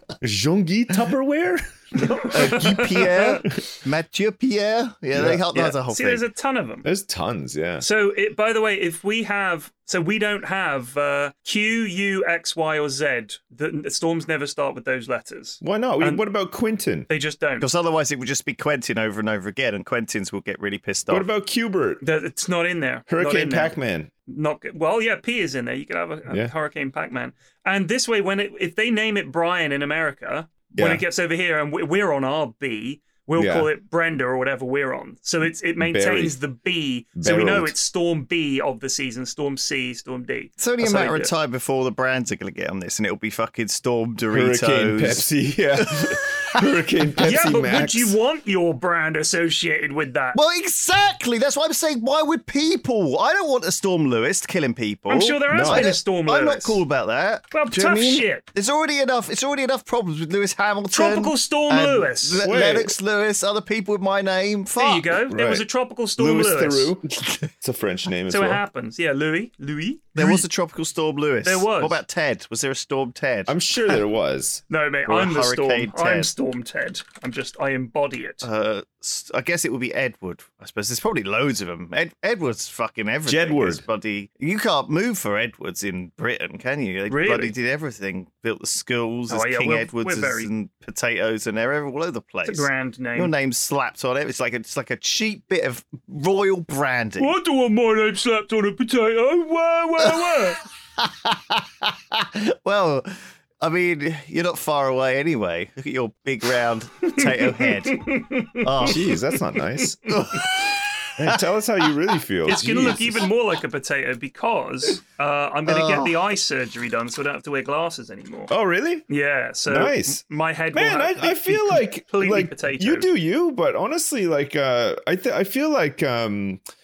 Jean Guy Tupperware. Uh, Guy Pierre, Mathieu Pierre. Yeah, they Yeah. helped. That's a whole See, thing. there's a ton of them. There's tons, yeah. So, it, by the way, if we have, so we don't have uh, Q, U, X, Y, or Z. The, the storms never start with those letters. Why not? We, And- what about Quentin? They just don't. Because otherwise, it would just be Quentin over and over again, and Quentin's will get really pissed off. What about Cubert? That- It's not in there. not Hurricane in there. Pac-Man. Not good. Well, yeah, P is in there. You could have a, a Yeah. Hurricane Pac-Man. And this way, when it, if they name it Brian in America, when Yeah. it gets over here and we- we're on our B, we'll Yeah. call it Brenda or whatever we're on. So it's it maintains the B, so we know Barreled. it's Storm B of the season, Storm C, Storm D. It's only a That's how matter they of do it. time before the brands are going to get on this, and it'll be fucking Storm Doritos. Hurricane Pepsi, yeah. Hurricane Pepsi yeah, but Max. would you want your brand associated with that? Well, exactly. That's why I'm saying, why would people? I don't want a Storm Lewis killing people. I'm sure there has I been a don't- Storm I'm not Lewis. cool about that. Well, Do you know what tough I mean? shit. There's already enough. It's already enough problems with Lewis Hamilton, Tropical Storm and Lewis. Le- Wait. Lennox Lewis, other people with my name. Fuck. there you go. There was Right. a tropical storm, Louis Lewis. Theroux? It's a French name as So it well. happens. Yeah, Louis, Louis. There was a tropical storm, Lewis. There was. What about Ted? Was there a storm, Ted? I'm sure there was. No, mate, Or a I'm the storm. Hurricane Ted. I'm Storm Ted. I'm just, I embody it. Uh, s- I uh, guess it would be Edward. I suppose there's probably loads of them. Ed- Edwards fucking everything. Jedward. It's Bloody, you can't move for Edwards in Britain, can you? They Really? bloody did everything. Built the schools, Oh, as yeah, King we're- Edwards we're very- and potatoes, and they're all over the place. It's a grand name. Your name's slapped on it. It's like a, it's like a cheap bit of royal brandy. Well, I don't want my name slapped on a potato. Where, where, where? well, I mean, you're not far away anyway. Look at your big round potato head. Oh, Jeez, that's not nice. Man, tell us how you really feel. It's going to look Jesus. even more like a potato because uh, I'm going to Oh. get the eye surgery done, so I don't have to wear glasses anymore. Oh, really? Yeah, so Nice. m- my head. will Man, I, have- I be- feel be like completely like potato. you do you, but honestly, like uh, I th- I feel like um,